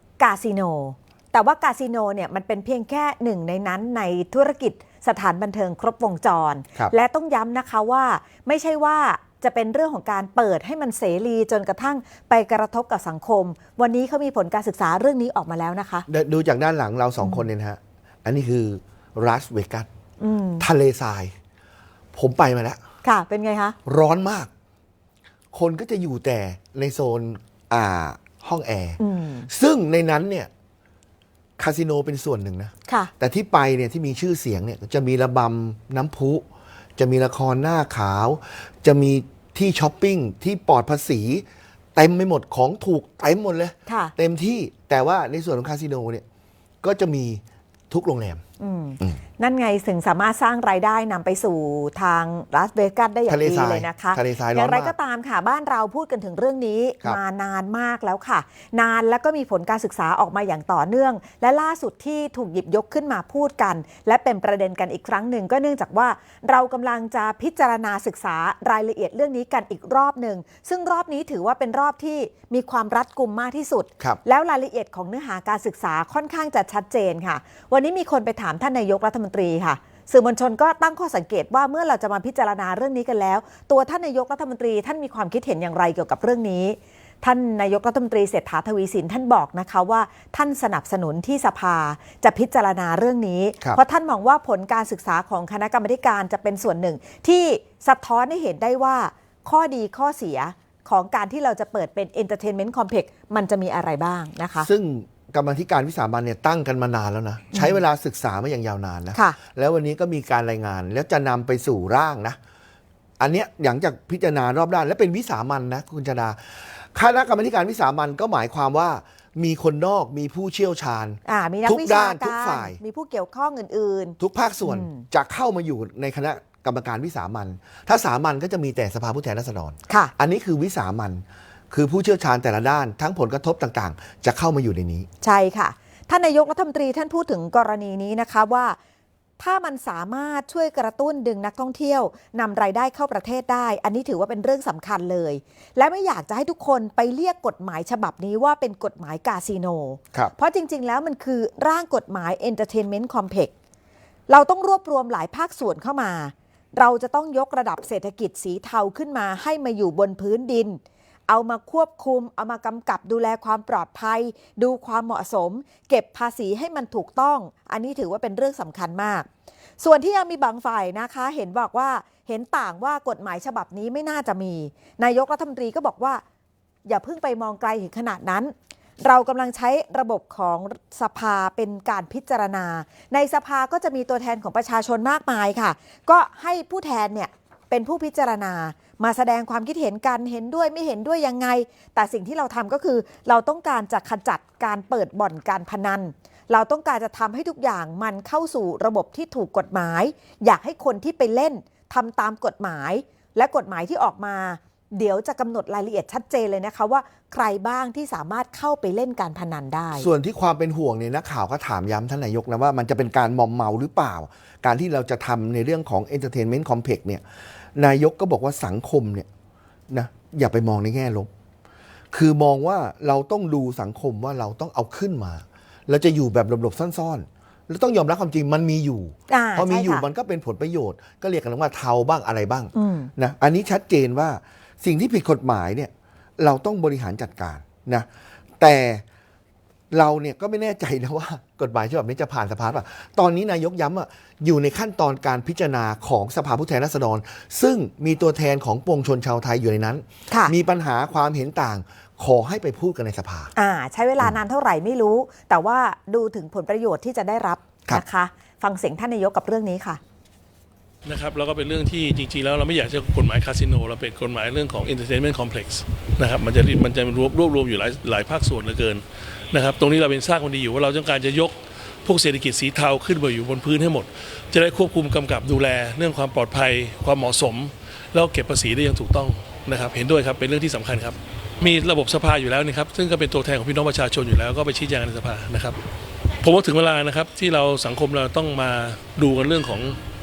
คาสิโน แต่ว่าคาสิโนเนี่ยมันเป็นเพียงแค่หนึ่งในนั้นในธุรกิจสถานบันเทิงครบวงจรครับและต้องย้ำนะคะว่าไม่ใช่ว่าจะเป็นเรื่องของการเปิดให้มันเสรีจนกระทั่งไปกระทบกับสังคม วันนี้เขามีผลการศึกษาเรื่องนี้ออกมาแล้วนะคะเดดูจากด้านหลังเราสองคนเนี่ยนะฮะ อันนี้คือรัสเวกัสอืมทะเลทราย ผมไปมาแล้ว ค่ะ เป็นไงคะ ร้อนมาก คนก็จะอยู่แต่ในโซนอ่าห้องแอร์ อืมซึ่งในนั้นเนี่ยคาสิโนเป็นส่วนหนึ่งนะ ค่ะ แต่ที่ไปเนี่ยที่มีชื่อเสียงเนี่ยจะมีระบำน้ำพุ จะมีละครหน้าขาว จะมีที่ช้อปปิ้งที่ปลอดภาษีเต็มไปหมดของถูกเต็มหมดเลย ค่ะ เต็มที่แต่ว่าในส่วนของคาสิโนเนี่ยก็จะมีทุกโรงแรม อืมอืม นั่นไงถึงสามารถสร้างรายได้นำไปสู่ทางลาสเวกัสได้อย่างทะเลดีทรายเลยนะคะ ทะเลทรายอร้อนย่างไรมาก ก็ตามค่ะ บ้านเราพูดกันถึงเรื่องนี้ครับมานานมากแล้วค่ะ นานแล้วก็มีผลการศึกษาออกมาอย่างต่อเนื่อง และล่าสุดที่ถูกหยิบยกขึ้นมาพูดกัน และเป็นประเด็นกันอีกครั้งหนึ่งก็เนื่องจากว่าเรากำลังจะพิจารณาศึกษารายละเอียดเรื่องนี้กันอีกรอบหนึ่งซึ่งรอบนี้ถือว่าเป็นรอบที่มีความรัดกุมมากที่สุด ครับ แล้วรายละเอียดของเนื้อหาการศึกษาค่อนข้างจะชัดเจนค่ะ วันนี้มีคนไปถามท่านนายกรัฐมนตรีค่ะสื่อมวลชนก็ตั้งข้อสังเกตว่าเมื่อเราจะมาพิจารณาเรื่องนี้กันแล้ว ตัวท่านนายกรัฐมนตรีท่านมีความคิดเห็นอย่างไรเกี่ยวกับเรื่องนี้ ท่านนายกรัฐมนตรีเศรษฐาทวีสินท่านบอกนะคะว่า ท่านสนับสนุนที่สภาจะพิจารณาเรื่องนี้ครับเพราะท่านมองว่าผลการศึกษาของคณะกรรมาธิการจะเป็นส่วนหนึ่ง ที่สะท้อนให้เห็นได้ว่า ข้อดีข้อเสียของการที่เราจะเปิดเป็น Entertainment Complex มันจะมีอะไรบ้างนะคะ ซึ่ง กรรมาธิการวิสามันเนี่ยตั้งกันมานานแล้วนะ ใช้เวลาศึกษามาอย่างยาวนานนะค่ะ แล้ววันนี้ก็มีการรายงานแล้วจะนำไปสู่ร่างนะ อันเนี้ยหลังจากพิจารณารอบด้านและเป็นวิสามันนะคุณจดาคณะกรรมาธิการวิสามันก็หมายความว่า มีคนนอกมีผู้เชี่ยวชาญ อ่ามีนักทุกวิชาด้านทุกากรฝ่าย มีผู้เกี่ยวข้องอื่น ทุกภาคส่วนอืม จะเข้ามาอยู่ในคณะกรรมการวิสามันถ้าสามัญก็จะมีแต่สภาผู้แทนราษฎร ๆ ค่ะ อันนี้คือวิสามัน คือผู้เชี่ยวชาญแต่ละด้านทั้งผลกระทบต่างๆ จะเข้ามาอยู่ในนี้ ใช่ค่ะ ท่านนายกรัฐมนตรีท่านพูดถึงกรณีนี้นะคะว่า ถ้ามันสามารถช่วยกระตุ้นดึงนักท่องเที่ยวนำรายได้เข้าประเทศได้ อันนี้ถือว่าเป็นเรื่องสำคัญเลย และไม่อยากจะให้ทุกคนไปเรียกกฎหมายฉบับนี้ว่าเป็นกฎหมายกาสิโน ครับ เพราะจริง ๆ แล้วมันคือร่างกฎหมาย Entertainment Complex เราต้องรวบรวมหลายภาคส่วนเข้ามา เราจะต้องยกระดับเศรษฐกิจสีเทาขึ้นมาให้มาอยู่บนพื้นดิน เอามาควบคุม เอามากำกับดูแลความปลอดภัย ดูความเหมาะสม เก็บภาษีให้มันถูกต้อง อันนี้ถือว่าเป็นเรื่องสำคัญมาก ส่วนที่ยังมีบางฝ่ายนะคะ เห็นบอกว่าเห็นต่างว่ากฎหมายฉบับนี้ไม่น่าจะมี นายกรัฐมนตรีก็บอกว่า อย่าเพิ่งไปมองไกลถึงขนาดนั้นเรากำลังใช้ระบบของสภาเป็นการพิจารณา ในสภาก็จะมีตัวแทนของประชาชนมากมายค่ะ ก็ให้ผู้แทนเนี่ยเป็นผู้พิจารณา มาแสดงความคิดเห็นกันเห็นด้วยไม่เห็นด้วยยังไง แต่สิ่งที่เราทำก็คือ เราต้องการจะขจัดการเปิดบ่อนการพนัน เราต้องการจะทำให้ทุกอย่างมันเข้าสู่ระบบที่ถูกกฎหมาย อยากให้คนที่ไปเล่นทำตามกฎหมาย และกฎหมายที่ออกมา เดี๋ยวจะกำหนดรายละเอียดชัดเจนเลยนะคะว่าใครบ้างที่สามารถเข้าไปเล่นการพนันได้ ส่วนที่ความเป็นห่วงเนี่ยนักข่าวก็ถามย้ำท่านนายกนะว่ามันจะเป็นการมอมเมาหรือเปล่า การที่เราจะทำในเรื่องของ Entertainment Complex เนี่ยนายกก็บอกว่าสังคมเนี่ยนะอย่าไปมองในแง่ลบ คือมองว่าเราต้องดูสังคมว่าเราต้องเอาขึ้นมาเราจะอยู่แบบหลบๆซ่อนๆ แล้วต้องยอมรับความจริงมันมีอยู่อ่าพอมีใช่อยู่ค่ะมันก็เป็นผลประโยชน์ ก็เรียกกันว่าเทาบ้างอะไรบ้างอืมนะอันนี้ชัดเจนว่า สิ่งที่ผิดกฎหมายเนี่ยเราต้องบริหารจัดการนะแต่เราเนี่ยก็ไม่แน่ใจนะว่ากฎหมายฉบับนี้จะผ่านสภาป่ะตอนนี้นายกย้ำว่าอยู่ในขั้นตอนการพิจารณาของสภาผู้แทนราษฎร ซึ่งมีตัวแทนของปวงชนชาวไทยอยู่ในนั้นค่ะมีปัญหาความเห็นต่างขอให้ไปพูดกันในสภา อ่า ใช้เวลานานเท่าไหร่ไม่รู้ แต่ว่าดูถึงผลประโยชน์ที่จะได้รับครับนะคะ ฟังเสียงท่านนายกกับเรื่องนี้ค่ะ นะครับแล้วก็เป็นเรื่องที่จริงๆแล้วเราไม่อยากจะกฎหมายคาสิโนเราเป็นกฎหมายเรื่องของ entertainment complex นะครับมันจะมันจะรวบรวบรวมอยู่หลายหลายภาคส่วนเหลือเกินนะครับตรงนี้เราเป็นสร้างคนดีอยู่ว่าเราต้องการจะยกพวกเศรษฐกิจสีเทาขึ้นมาอยู่บนพื้นให้หมด จะได้ควบคุมกำกับดูแล เรื่องความปลอดภัย ความเหมาะสม แล้วเก็บภาษีได้อย่างถูกต้องนะครับเห็นด้วยครับเป็นเรื่องที่สำคัญครับ มีระบบสภาอยู่แล้วนะครับซึ่งก็เป็นตัวแทนของพี่น้องประชาชนอยู่แล้วก็ไปชี้แจงในสภานะครับผมว่าถึงเวลานะครับที่เราสังคมเราต้องมาดูกันเรื่องของ